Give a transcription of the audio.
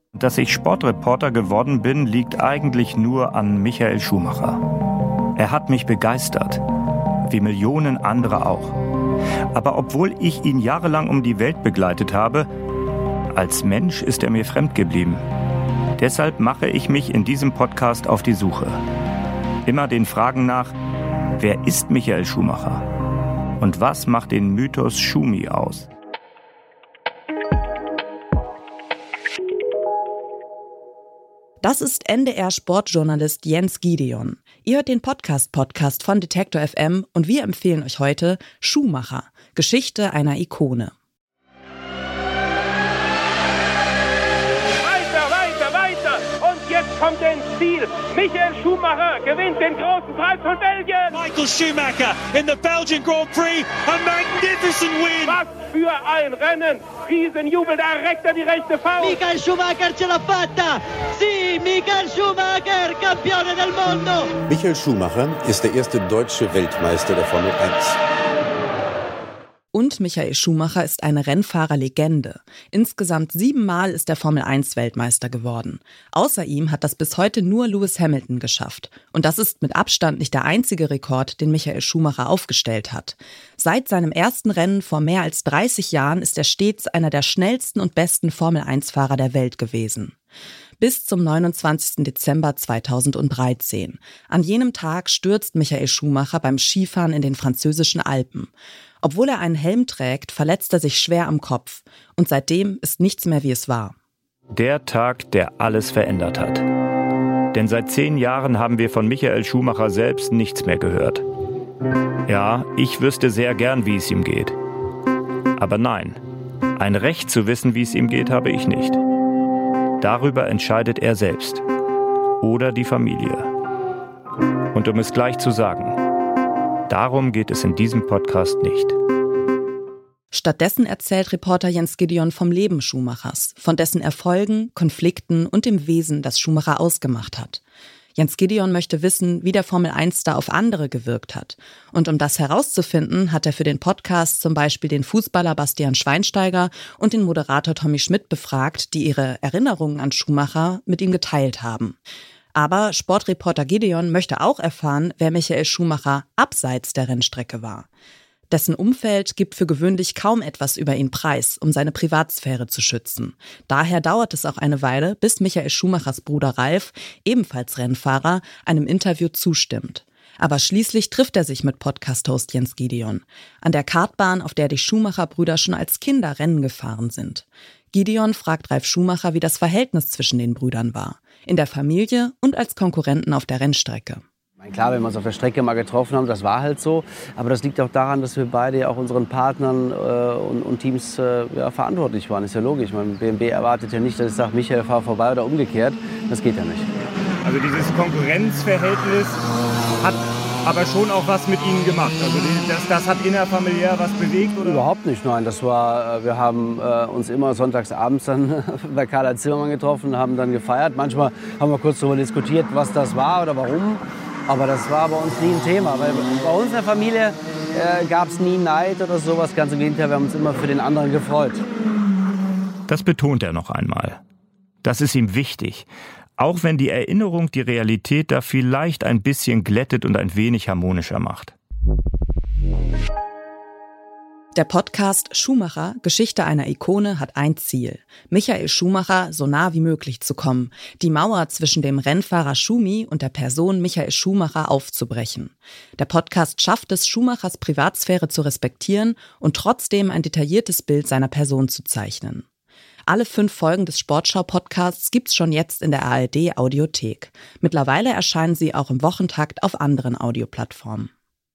Dass ich Sportreporter geworden bin, liegt eigentlich nur an Michael Schumacher. Er hat mich begeistert, wie Millionen andere auch. Aber obwohl ich ihn jahrelang um die Welt begleitet habe, als Mensch ist er mir fremd geblieben. Deshalb mache ich mich in diesem Podcast auf die Suche. Immer den Fragen nach, wer ist Michael Schumacher? Und was macht den Mythos Schumi aus? Das ist NDR-Sportjournalist Jens Gideon. Ihr hört den Podcast-Podcast von Detektor FM und wir empfehlen euch heute Schumacher, Geschichte einer Ikone. Michael Schumacher gewinnt den großen Preis von Belgien. Michael Schumacher in the Belgian Grand Prix. A magnificent win. Was für ein Rennen. Riesenjubel, da reckt er die rechte Faust. Michael Schumacher ce l'ha fatta. Sì, Michael Schumacher, campione del mondo. Michael Schumacher ist der erste deutsche Weltmeister der Formel 1 und Michael Schumacher ist eine Rennfahrerlegende. Insgesamt siebenmal ist er Formel 1 Weltmeister geworden. Außer ihm hat das bis heute nur Lewis Hamilton geschafft. Und das ist mit Abstand nicht der einzige Rekord, den Michael Schumacher aufgestellt hat. Seit seinem ersten Rennen vor mehr als 30 Jahren ist er stets einer der schnellsten und besten Formel 1 Fahrer der Welt gewesen bis zum 29. Dezember 2013. An jenem Tag stürzt Michael Schumacher beim Skifahren in den französischen Alpen. Obwohl er einen Helm trägt, verletzt er sich schwer am Kopf und seitdem ist nichts mehr wie es war. Der Tag, der alles verändert hat. Denn seit zehn Jahren haben wir von Michael Schumacher selbst nichts mehr gehört. Ja, ich wüsste sehr gern, wie es ihm geht. Aber nein, ein Recht zu wissen, wie es ihm geht, habe ich nicht. Darüber entscheidet er selbst. Oder die Familie. Und um es gleich zu sagen, Darum geht es in diesem Podcast nicht. Stattdessen erzählt Reporter Jens Gideon vom Leben Schumachers, von dessen Erfolgen, Konflikten und dem Wesen, das Schumacher ausgemacht hat. Jens Gideon möchte wissen, wie der Formel 1-Star auf andere gewirkt hat. Und um das herauszufinden, hat er für den Podcast zum Beispiel den Fußballer Bastian Schweinsteiger und den Moderator Tommy Schmidt befragt, die ihre Erinnerungen an Schumacher mit ihm geteilt haben. Aber Sportreporter Gideon möchte auch erfahren, wer Michael Schumacher abseits der Rennstrecke war. Dessen Umfeld gibt für gewöhnlich kaum etwas über ihn preis, um seine Privatsphäre zu schützen. Daher dauert es auch eine Weile, bis Michael Schumachers Bruder Ralf, ebenfalls Rennfahrer, einem Interview zustimmt. Aber schließlich trifft er sich mit Podcast-Host Jens Gideon an der Kartbahn, auf der die Schumacher-Brüder schon als Kinder Rennen gefahren sind. Gideon fragt Ralf Schumacher, wie das Verhältnis zwischen den Brüdern war in der Familie und als Konkurrenten auf der Rennstrecke. Klar, wenn wir uns auf der Strecke mal getroffen haben, das war halt so. Aber das liegt auch daran, dass wir beide auch unseren Partnern äh, und, und, Teams äh, ja, verantwortlich waren. Ist ja logisch. Mein BMW erwartet ja nicht, dass ich sage, Michael, fahr vorbei oder umgekehrt. Das geht ja nicht. Also dieses Konkurrenzverhältnis hat aber schon auch was mit Ihnen gemacht. Also das, das hat innerfamiliär was bewegt? Oder? Überhaupt nicht, nein. Das war, äh, wir haben äh, uns immer sonntags abends dann bei Karl Zimmermann getroffen haben dann gefeiert. Manchmal haben wir kurz darüber diskutiert, was das war oder warum. Aber das war bei uns nie ein Thema. Weil bei uns in der Familie äh, gab es nie Neid oder sowas. Ganz im Gegenteil, wir haben uns immer für den anderen gefreut. Das betont er noch einmal. Das ist ihm wichtig. Auch wenn die Erinnerung die Realität da vielleicht ein bisschen glättet und ein wenig harmonischer macht. Der Podcast Schumacher, Geschichte einer Ikone, hat ein Ziel. Michael Schumacher so nah wie möglich zu kommen, die Mauer zwischen dem Rennfahrer Schumi und der Person Michael Schumacher aufzubrechen. Der Podcast schafft es, Schumachers Privatsphäre zu respektieren und trotzdem ein detailliertes Bild seiner Person zu zeichnen. Alle fünf Folgen des Sportschau-Podcasts gibt's schon jetzt in der ARD Audiothek. Mittlerweile erscheinen sie auch im Wochentakt auf anderen Audioplattformen.